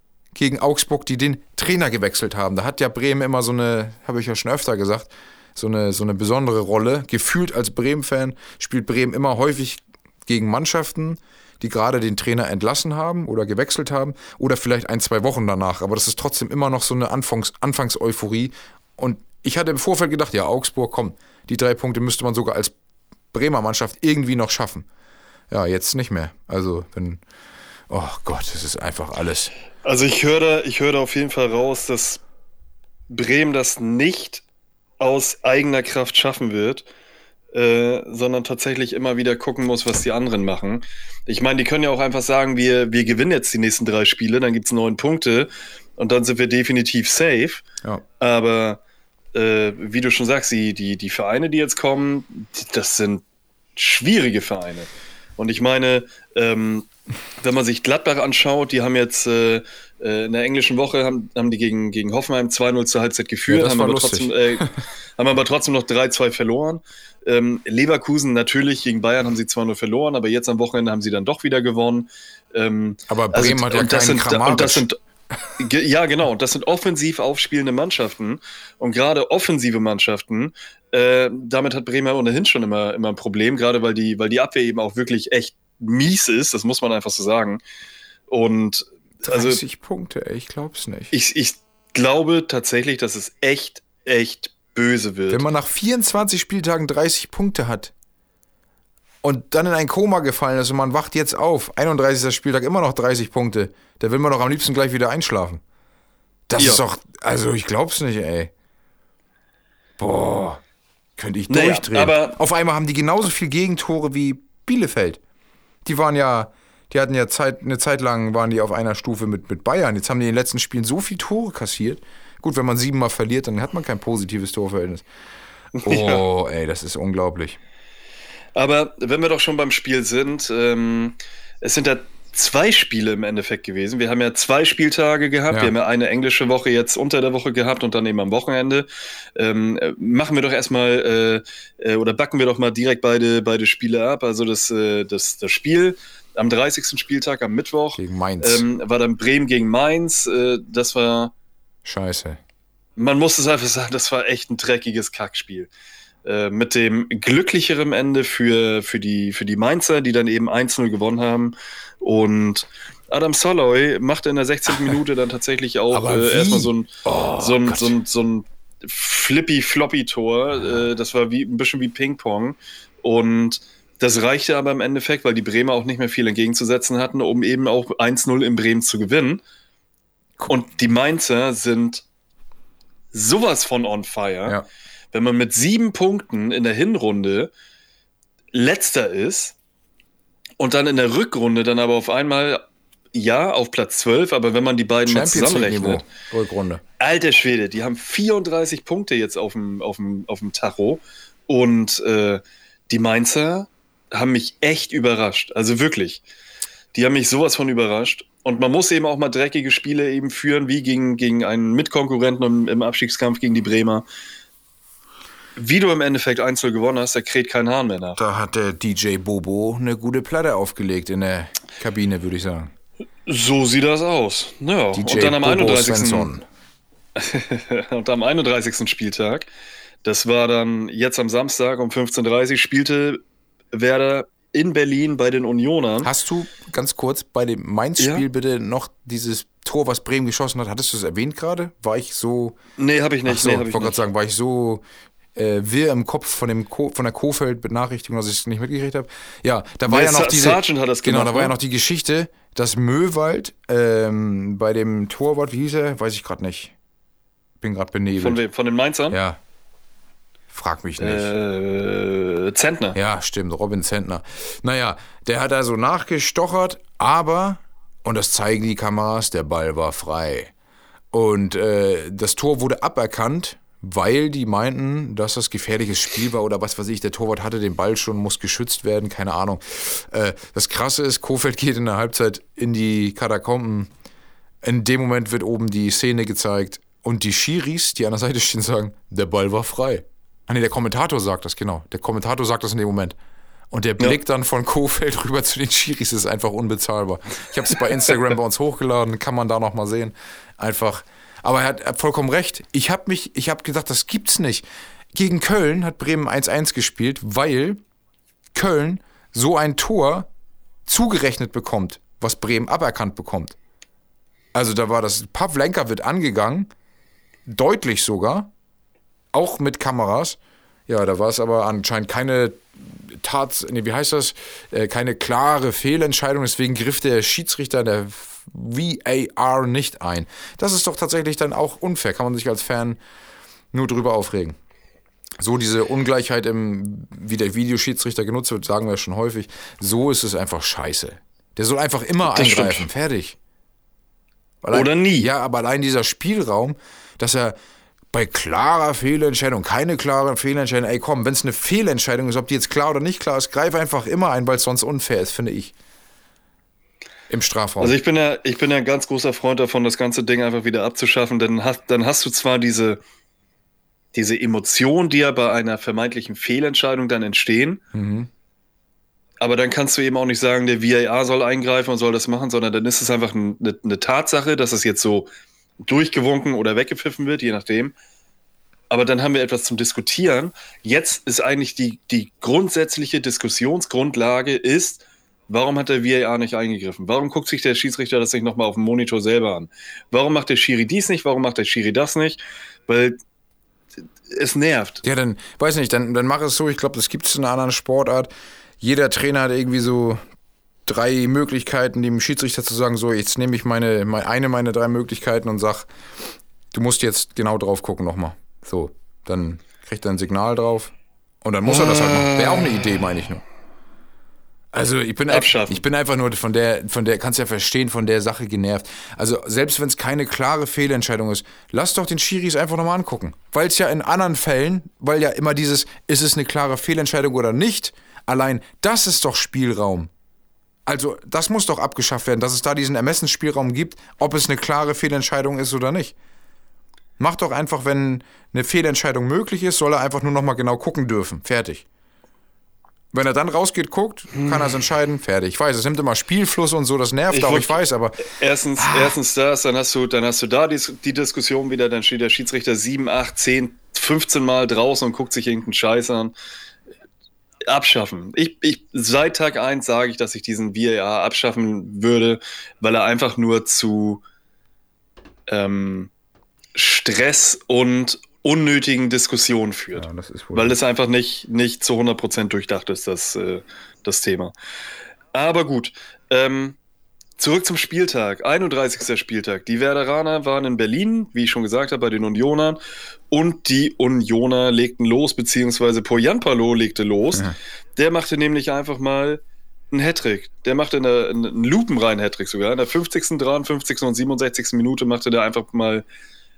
gegen Augsburg, die den Trainer gewechselt haben. Da hat ja Bremen immer so eine, habe ich ja schon öfter gesagt, so eine, so eine besondere Rolle. Gefühlt als Bremen-Fan spielt Bremen immer häufig gegen Mannschaften, die gerade den Trainer entlassen haben oder gewechselt haben oder vielleicht ein, zwei Wochen danach. Aber das ist trotzdem immer noch so eine Anfangs Anfangseuphorie. Und ich hatte im Vorfeld gedacht, ja, Augsburg, komm, die drei Punkte müsste man sogar als Bremer Mannschaft irgendwie noch schaffen. Ja, jetzt nicht mehr. Also, wenn, oh Gott, das ist einfach alles. Also ich höre ich höre auf jeden Fall raus, dass Bremen das nicht aus eigener Kraft schaffen wird, äh, sondern tatsächlich immer wieder gucken muss, was die anderen machen. Ich meine, die können ja auch einfach sagen, wir, wir gewinnen jetzt die nächsten drei Spiele, dann gibt's neun Punkte und dann sind wir definitiv safe. Ja. Aber äh, wie du schon sagst, die, die, die Vereine, die jetzt kommen, das sind schwierige Vereine. Und ich meine, ähm, wenn man sich Gladbach anschaut, die haben jetzt äh, äh, in der englischen Woche haben, haben die gegen, gegen Hoffenheim 2-0 zur Halbzeit geführt, Ja, haben, aber trotzdem, äh, haben aber trotzdem noch 3-2 verloren. Ähm, Leverkusen natürlich, gegen Bayern haben sie 2-0 verloren, aber jetzt am Wochenende haben sie dann doch wieder gewonnen. Ähm, Aber Bremen hat ja und das sind, und das sind Ja, genau. Das sind offensiv aufspielende Mannschaften. Und gerade offensive Mannschaften, äh, damit hat Bremen ja ohnehin schon immer, immer ein Problem, gerade weil die, weil die Abwehr eben auch wirklich echt mies ist, das muss man einfach so sagen. Und also 30 Punkte, ey, ich glaub's nicht. ich, ich glaube tatsächlich, dass es echt, echt böse wird. Wenn man nach 24 Spieltagen 30 Punkte hat und dann in ein Koma gefallen ist und man wacht jetzt auf, 31. Spieltag immer noch 30 Punkte, da will man doch am liebsten gleich wieder einschlafen. Das Ja. ist doch, also ich glaub's nicht, ey. Boah, könnte ich Naja, durchdrehen. aber- Auf einmal haben die genauso viel Gegentore wie Bielefeld. Die waren ja, die hatten ja Zeit, eine Zeit lang waren die auf einer Stufe mit, mit Bayern. Jetzt haben die in den letzten Spielen so viel Tore kassiert. Gut, wenn man siebenmal verliert, dann hat man kein positives Torverhältnis. Oh, ey, das ist unglaublich. Aber wenn wir doch schon beim Spiel sind, ähm, es sind da zwei Spiele im Endeffekt gewesen. Wir haben ja zwei Spieltage gehabt. Ja. Wir haben ja eine englische Woche jetzt unter der Woche gehabt und dann eben am Wochenende. Ähm, äh, machen wir doch erstmal äh, äh, oder backen wir doch mal direkt beide, beide Spiele ab. Also das, äh, das, das Spiel am 30. Spieltag am Mittwoch ähm, war dann Bremen gegen Mainz. Äh, das war Scheiße. man muss es einfach sagen, das war echt ein dreckiges Kackspiel. Äh, mit dem glücklicheren Ende für, für, die, für die Mainzer, die dann eben 1-0 gewonnen haben. Und Adam Soloy machte in der 16. Minute dann tatsächlich auch äh, erstmal so ein, Oh, so ein, so ein, so ein Flippy-Floppy-Tor. Äh, das war wie, ein bisschen wie Ping-Pong. Und das reichte aber im Endeffekt, weil die Bremer auch nicht mehr viel entgegenzusetzen hatten, um eben auch 1-0 in Bremen zu gewinnen. Und die Mainzer sind sowas von on fire. Ja. Wenn man mit sieben Punkten in der Hinrunde letzter ist und dann in der Rückrunde dann aber auf einmal, ja, auf Platz 12, aber wenn man die beiden mal Champions zusammenrechnet, Rückrunde. alter Schwede, die haben 34 Punkte jetzt auf dem, auf dem, auf dem Tacho und äh, die Mainzer haben mich echt überrascht, also wirklich. Die haben mich sowas von überrascht. Und man muss eben auch mal dreckige Spiele eben führen, wie gegen, gegen einen Mitkonkurrenten im, im Abstiegskampf gegen die Bremer. Wie du im Endeffekt 1 gewonnen hast, da kräht kein Hahn mehr nach. Da hat der DJ Bobo eine gute Platte aufgelegt in der Kabine, würde ich sagen. So sieht das aus. Ja, DJ und dann am Bobo 31. Svensson. und am 31. Spieltag, das war dann jetzt am Samstag um 15.30 Uhr, spielte Werder in Berlin bei den Unionern. Hast du ganz kurz bei dem Mainz-Spiel Ja? bitte noch dieses Tor, was Bremen geschossen hat, hattest du es erwähnt gerade? War ich so, Nee, habe ich nicht. ach so, nee, ich wollte gerade sagen, war ich so äh, wirr im Kopf von, dem Ko von der Kofeld-Benachrichtigung, dass ich es nicht mitgekriegt habe? Ja, da war Nee, ja noch Sa- diese, hat das genau, gemacht, da war ja ne? noch die Geschichte, dass Möwald ähm, bei dem Torwart, wie hieß er, weiß ich gerade nicht. Bin gerade benebelt. Von wem? Von den Mainzern? Ja. Frag mich nicht. Äh, Zentner. Ja, stimmt, Robin Zentner. Naja, der hat also nachgestochert, aber, und das zeigen die Kameras, der Ball war frei. Und äh, das Tor wurde aberkannt, weil die meinten, dass das gefährliches Spiel war oder was weiß ich. Der Torwart hatte den Ball schon, muss geschützt werden, keine Ahnung. Äh, das Krasse ist, Kofeld geht in der Halbzeit in die Katakomben. In dem Moment wird oben die Szene gezeigt und die Schiris, die an der Seite stehen, sagen, der Ball war frei. Ah nee, der Kommentator sagt das, genau. Der Kommentator sagt das in dem Moment. Und der Blick ja. dann von Kofeld rüber zu den Schiris ist einfach unbezahlbar. Ich habe es bei Instagram bei uns hochgeladen, kann man da noch mal sehen. Einfach. Aber er hat, er hat vollkommen recht. Ich habe mich, ich habe gedacht, das gibt's nicht. Gegen Köln hat Bremen 1-1 gespielt, weil Köln so ein Tor zugerechnet bekommt, was Bremen aberkannt bekommt. Also da war das, Pavlenka wird angegangen, deutlich sogar, auch mit Kameras. Ja, da war es aber anscheinend keine Tats, nee, wie heißt das? Äh, keine klare Fehlentscheidung. Deswegen griff der Schiedsrichter der VAR nicht ein. Das ist doch tatsächlich dann auch unfair. Kann man sich als Fan nur drüber aufregen. So diese Ungleichheit im, wie der Videoschiedsrichter genutzt wird, sagen wir schon häufig. So ist es einfach scheiße. Der soll einfach immer das eingreifen. Stimmt. Fertig. Allein, Oder nie. Ja, aber allein dieser Spielraum, dass er bei klarer Fehlentscheidung, keine klare Fehlentscheidung, ey komm, wenn es eine Fehlentscheidung ist, ob die jetzt klar oder nicht klar ist, greif einfach immer ein, weil es sonst unfair ist, finde ich. Im Strafraum. Also ich bin ja, ich bin ja ein ganz großer Freund davon, das ganze Ding einfach wieder abzuschaffen, denn hast, dann hast du zwar diese, diese Emotionen, die ja bei einer vermeintlichen Fehlentscheidung dann entstehen, mhm. aber dann kannst du eben auch nicht sagen, der VAR soll eingreifen und soll das machen, sondern dann ist es einfach eine, eine Tatsache, dass es jetzt so durchgewunken oder weggepfiffen wird, je nachdem. Aber dann haben wir etwas zum Diskutieren. Jetzt ist eigentlich die, die grundsätzliche Diskussionsgrundlage ist, warum hat der VAR nicht eingegriffen? Warum guckt sich der Schiedsrichter das nicht nochmal auf dem Monitor selber an? Warum macht der Schiri dies nicht? Warum macht der Schiri das nicht? Weil es nervt. Ja, dann, weiß nicht, dann, dann mach es so, ich glaube, das gibt es in einer anderen Sportart. Jeder Trainer hat irgendwie so drei Möglichkeiten, dem Schiedsrichter zu sagen, so, jetzt nehme ich meine, meine, eine meiner drei Möglichkeiten und sag, du musst jetzt genau drauf gucken nochmal. So, dann kriegt er ein Signal drauf und dann muss er das halt machen. Wäre auch eine Idee, meine ich nur. Also ich bin, einfach, ich bin einfach nur von der, von der, kannst ja verstehen, von der Sache genervt. Also selbst wenn es keine klare Fehlentscheidung ist, lass doch den Schiris einfach nochmal angucken. Weil es ja in anderen Fällen, weil ja immer dieses, ist es eine klare Fehlentscheidung oder nicht, allein das ist doch Spielraum. Also, das muss doch abgeschafft werden, dass es da diesen Ermessensspielraum gibt, ob es eine klare Fehlentscheidung ist oder nicht. Mach doch einfach, wenn eine Fehlentscheidung möglich ist, soll er einfach nur nochmal genau gucken dürfen. Fertig. Wenn er dann rausgeht, guckt, kann er es entscheiden, fertig. Ich weiß, es nimmt immer Spielfluss und so, das nervt ich auch, ich weiß, aber. Erstens, ah. erstens das, dann hast du, dann hast du da die, die Diskussion wieder, dann steht der Schiedsrichter 7, 8, 10, 15 Mal draußen und guckt sich irgendeinen Scheiß an abschaffen. Ich, ich, seit Tag 1 sage ich, dass ich diesen VAR abschaffen würde, weil er einfach nur zu ähm, Stress und unnötigen Diskussionen führt. Ja, das weil es einfach nicht, nicht zu 100% durchdacht ist, das, äh, das Thema. Aber gut. Ähm, Zurück zum Spieltag, 31. Spieltag. Die Werderaner waren in Berlin, wie ich schon gesagt habe, bei den Unionern. Und die Unioner legten los, beziehungsweise Poyanpalo legte los. Ja. Der machte nämlich einfach mal einen Hattrick. Der machte eine, einen lupenreinen Hattrick sogar. In der 50., 53. und 67. Minute machte der einfach mal